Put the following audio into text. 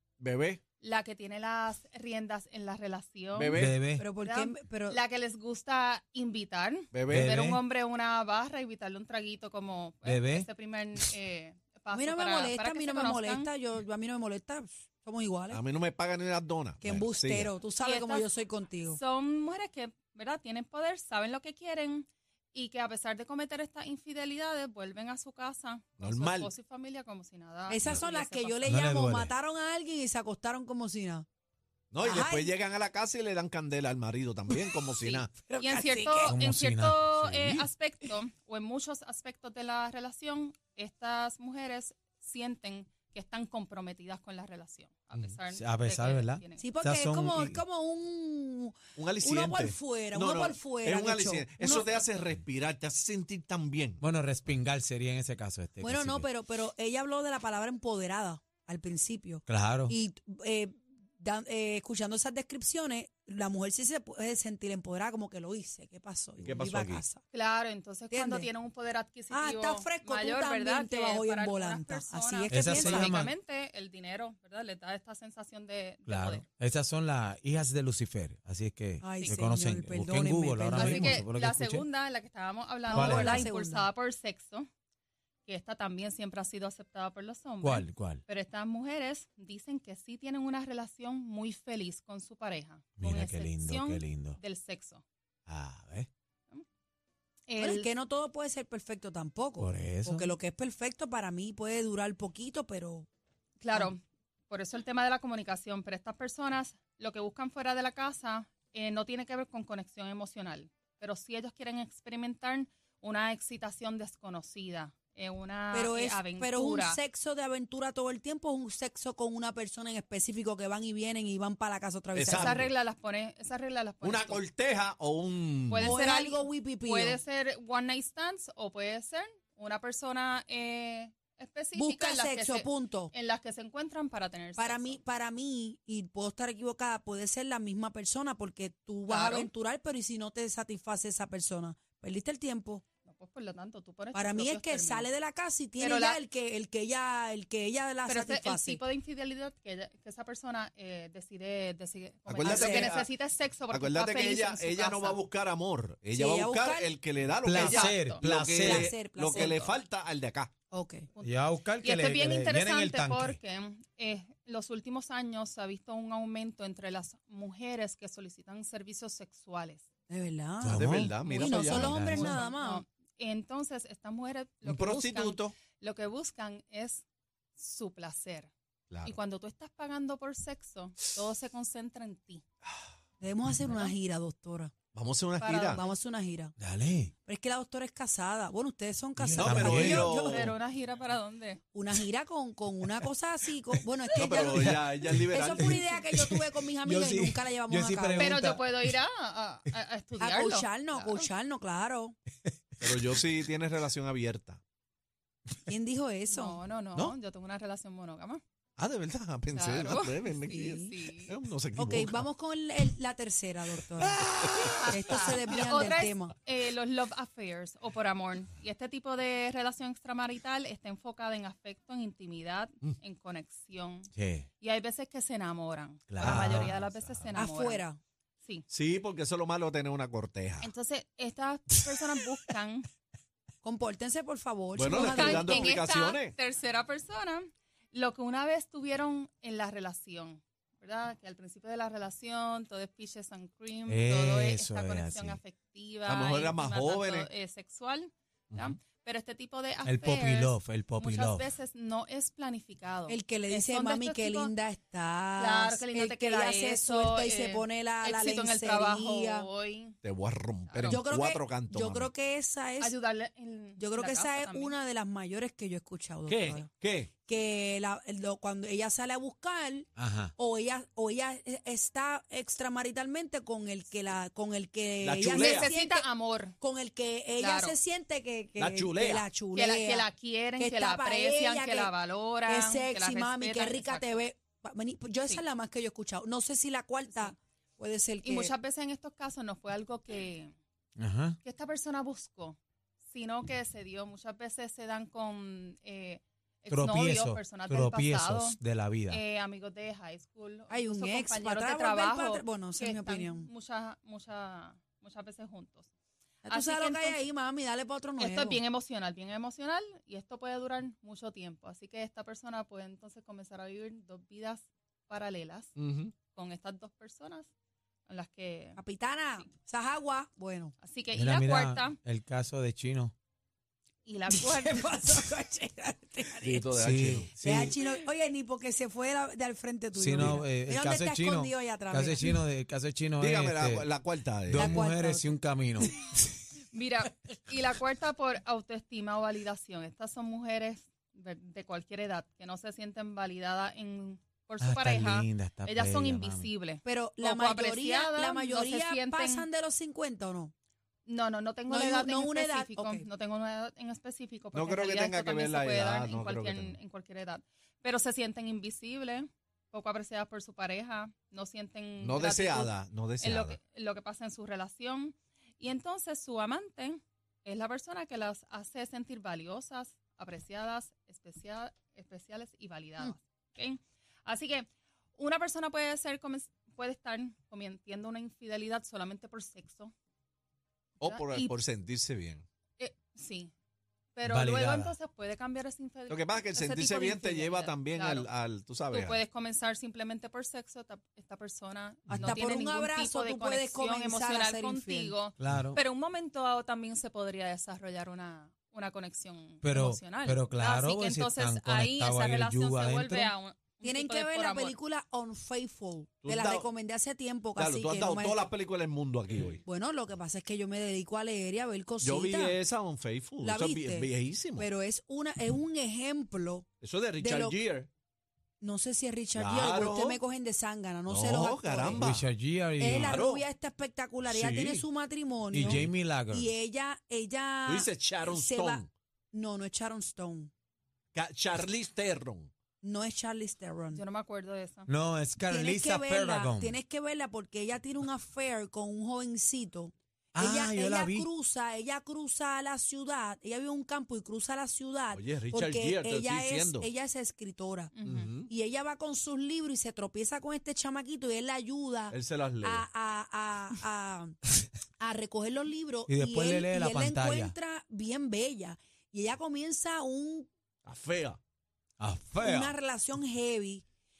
Bebé, la que tiene las riendas en la relación, Bebé. Bebé. Pero ¿por ¿verdad? qué? Pero, la que les gusta invitar, bebé. Bebé. ver a un hombre en una barra, invitarle un traguito como eh, Bebé. ese primer eh, a paso mí no me para- molesta, para a que mí se no me conozcan. molesta. Yo, yo- a mí no me molesta. Somos iguales. A mí no me pagan ni las donas. Qué Bueno, embustero. Tú sabes Y cómo estas yo soy contigo. Son mujeres que, ¿verdad? Tienen poder, saben lo que quieren y que a pesar de cometer estas infidelidades vuelven a su casa con Normal. su esposo y familia como si nada. Esas son las que yo le No le llamo, duele. mataron a alguien y se acostaron como si nada. siga. No, y Ajá. después llegan a la casa y le dan candela al marido también, como si Sí. nada. Pero Y en casi cierto, que- Como en si cierto nada. eh, Sí. aspecto o en muchos aspectos de la relación, estas mujeres sienten que están comprometidas con la relación. A Ujú. pesar, Mm, Sí, a pesar, de que ¿verdad? tienen- Sí, porque Esas es son- como, es como un... Un aliciente. por fuera, uno por fuera, Es un Nacho. aliciente. Eso Uno- te hace respirar, te hace sentir tan bien. Bueno, respingar sería en ese caso. Este, Bueno, casi no, que- pero, pero ella habló de la palabra empoderada al principio. Claro. Y eh, dan- eh, escuchando esas descripciones, la mujer sí se puede sentir empoderada, como que lo hice. ¿Qué pasó? ¿Qué Yo me pasó iba aquí? a casa. Claro, entonces cuando ¿Entiendes? tienen un poder adquisitivo Ah, está fresco, tú mayor, también ¿verdad? te Que vas hoy en para algunas volanta. Así es personas, que Esa se piensan. llama- básicamente el dinero, ¿verdad? Les da esta sensación de, de Claro. poder. Esas son las hijas de Lucifer. Así es que Ay, se señor, conocen. Busqué en perdónenme, Google ahora perdónenme. Así mismo. que eso fue lo que la escuché. segunda, la que estábamos hablando, ¿Cuál es? ¿verdad? La segunda. Impulsada por sexo, que esta también siempre ha sido aceptada por los hombres. ¿Cuál? ¿Cuál? Pero estas mujeres dicen que sí tienen una relación muy feliz con su pareja, con Mira qué lindo, excepción qué lindo. del sexo. Ah, ¿ves? Pero El- es que no todo puede ser perfecto tampoco. Por eso. Porque lo que es perfecto para mí puede durar poquito, pero Claro, por eso el tema de la comunicación, pero estas personas lo que buscan fuera de la casa eh, no tiene que ver con conexión emocional, pero sí ellos quieren experimentar una excitación desconocida, eh, una pero eh, es, aventura. pero es un sexo de aventura todo el tiempo, es un sexo con una persona en específico que van y vienen y van para la casa otra vez. Exacto. esas reglas las pone, esas reglas las pone Una tú. corteja o un. Puede O ser es algo- algo wipipío. Puede ser one night stands o puede ser una persona eh, específica Busca en las que sexo, se- punto. en las que se encuentran para tener Para sexo. mí, para mí, y puedo estar equivocada, puede ser la misma persona porque tú vas Claro. a aventurar, pero ¿y si no te satisface esa persona? Perdiste el tiempo. No, pues, por lo tanto, tú pones Para tus mí es propios que términos. sale de la casa y tiene Pero ya la- el que el que ella el que ella la Pero ese es el Ah, satisface. tipo de infidelidad que, ella- que esa persona eh, decide, decide cometer. Acuérdate Lo que que- necesita es sexo porque Acuérdate está que feliz ella, en su ella no casa. va a buscar amor. Ella Sí, va ella a buscar, buscar el que le da lo que ella. Placer, Exacto. Lo que, placer. Placer, lo que placer. le falta al de acá. Ok. Y a buscar Y que esto le, es bien que le llenen el interesante tanque. porque eh, los últimos años se ha visto un aumento entre las mujeres que solicitan servicios sexuales. De verdad. ¿Cómo? De verdad, mira. Y Ah. no para allá. son los hombres Eso. nada más. No. Entonces, estas mujeres lo Un que, buscan, prostituto. lo que buscan es su placer. Claro. Y cuando tú estás pagando por sexo, todo se concentra en ti. Debemos hacer una gira, doctora. Vamos a hacer una Para- gira. Vamos a hacer una gira. Dale. Pero es que la doctora es casada. Bueno, ustedes son casados. No, pero Yo- ella- yo- Pero una gira para dónde? una gira con, con una cosa así. con- bueno, es que No, ya pero lo- ella, ella es liberal. eso fue una idea que yo tuve con mis amigas sí- y nunca la llevamos yo sí a cabo. pregunto. Pero Pregunta. yo puedo ir a, a, a- a A estudiarlo. coacharnos, a Claro. coacharnos, claro. Pero yo sí tienes relación abierta. ¿Quién dijo eso? No, no, no, ¿No? Yo tengo una relación monógama. Ah, de verdad, pensé. Claro. ah, ven, ven, Sí. Sí. eh, No se ok, equivoca. vamos con el- el- la tercera, doctora. Esto Pues se desvían del Ah. Otra es, tema. eh, los love affairs o por amor. Y este tipo de relación extramarital está enfocada en afecto, en intimidad, en conexión. Mm. Sí. Y hay veces que se enamoran. Claro. La mayoría de las veces se enamoran. Afuera. Sí. Sí, porque eso es lo malo de tener una corteja. Entonces, estas personas buscan Compórtense, por favor. Bueno, chicos, le estoy adultos. dando en esta explicaciones. tercera persona lo que una vez tuvieron en la relación. ¿Verdad? Que al principio de la relación todo es peaches and cream, todo es Eso esta es conexión así. afectiva. A lo mejor eran más íntima, tanto, jóvenes. eh, sexual. ¿verdad? Pero este tipo de El poppy affairs love, el poppy muchas love. veces no es planificado. El que le dice, Eh, Son de mami, estos qué tipos- linda estás. Claro, qué lindo el te que queda ya se eso, suelta y eh, se pone la, la éxito en el lencería. trabajo hoy. Te voy a romper Claro. en Yo creo, cuatro que, cantos. yo mami. creo que esa es, Ayudarle en yo creo la que casa esa es también. una de las mayores que yo he escuchado. ¿Qué? doctora. ¿Qué? Que la- lo- cuando ella sale a buscar Ajá. o ella o ella e- está extramaritalmente con el que la con el que La ella se chulea. Necesita siente, amor. con el que ella Claro. se siente que, que- La chulea. que la Que chulea. la, que la quieren, que que, la está pa' aprecian, ella, que, que- la valoran. Qué que la sexy, mami, qué respetan, rica te exacto. ve. Va- vení, pues, Yo esa Sí. es la más que yo he escuchado. No sé si la cuarta Sí. puede ser que Y muchas veces en estos casos no fue algo que, Ajá. que esta persona buscó, sino que se dio. Muchas veces se dan con eh, exnovios, Tropiezos. personas del pasado, Tropiezos de la vida. eh, amigos de high school. hay un incluso ex para compañeros atrás, de volver para trabajo atrás. Bueno, esa que es mi están opinión. Muchas, muchas, muchas veces juntos. Ya Tú así sabes que lo que hay entonces- ahí, mami, dale para otro nuevo. Esto es bien emocional, bien emocional y esto puede durar mucho tiempo. Así que esta persona puede entonces comenzar a vivir dos vidas paralelas Ujú. con estas dos personas en las que... Capitana, esas aguas. Bueno. Así que, y Mira, la mira cuarta, el caso de Chino. y la ¿Qué cuarta, pasó con Chino? Grito de sí, sí. Deja Chino- Oye, ni porque se fue de, la- de al frente tuyo. Sí, no, mira. eh, el Mira caso dónde está es chino. escondido allá El atrás. caso de mira. Chino, el caso de Chino es, Dígame la, este, la cuarta. eh. dos cuarta, mujeres y otra. un camino. mira, y la cuarta por autoestima o validación. Estas son mujeres de, de cualquier edad que no se sienten validadas en, por su Ah, está pareja. linda, está Ellas son bella, mami. invisibles. Pero la Poco mayoría, apreciada, la no mayoría se sienten- pasan de los 50 o no. No, no, no tengo No, la no, edad no en una edad, específico. ok. No tengo una edad en específico. porque No en creo que realidad tenga esto que también ver se la puede dar edad, En no creo que cualquier, tenga. en cualquier edad. Pero se sienten invisibles, poco apreciadas por su pareja, no sienten. No gratitud deseada, no En lo deseada. que, en lo que pasa en su relación. Y entonces su amante es la persona que las hace sentir valiosas, apreciadas, especia- especiales y validadas. Mm. ¿ok? Así que una persona puede ser. comen- puede estar cometiendo una infidelidad solamente por sexo. O por, y- por sentirse bien. Eh, sí. Pero luego Validada. entonces puede cambiar esa infidelidad. Lo que pasa es que el ese sentirse tipo de bien te lleva infidelidad, también claro. al, al- tú sabes. Tú puedes comenzar simplemente por sexo, ta- esta persona Hasta no por tiene un ningún abrazo tipo de tú puedes conexión comenzar a emocional ser infiel. contigo. Claro. Pero en un momento dado también se podría desarrollar una, una conexión Pero- emocional. pero ¿verdad? Así claro, que porque si entonces están ahí conectados esa en el relación yugo se vuelve adentro. a un, un Tienen tipo que de ver por la amor. película Unfaithful. Tú Te has la dado- recomendé hace tiempo. Claro, casi tú has que dado no me- todas las películas del mundo aquí hoy. Bueno, lo que pasa es que yo me dedico a leer y a ver cositas. Yo vi esa on Facebook. ¿La Eso es vie- viste? viejísimo. Pero es, una, es un ejemplo. Eso es de Richard lo- Gere. No sé si es Richard Claro. Gere, o usted me cogen de zángana, no, sé No, los actores. caramba. Richard Gere y, Es la Claro. rubia está espectacular. Ella Sí. tiene su matrimonio. y Jamie Lager. Y ella, ella. Tú dices Sharon se va- Stone. No, no es Sharon Stone. Ca- Charlize Theron. No es Charlize Theron. Yo no me acuerdo de esa. No, es Tienes que, Carlisa verla, Ferragon. tienes que verla porque ella tiene un affair con un jovencito. Ah, ella yo la ella vi. cruza, ella cruza la ciudad. Ella vive en un campo y cruza la ciudad. Oye, Richard porque Gere, te lo ella estoy es, diciendo. ella es escritora. Ujú. Ujú. Y ella va con sus libros y se tropieza con este chamaquito y él la ayuda Él se las lee. a, a- a- a- a recoger los libros. Y después le él- lee y la él pantalla. encuentra bien bella. Y ella comienza un A fea. Ah, una fea. relación heavy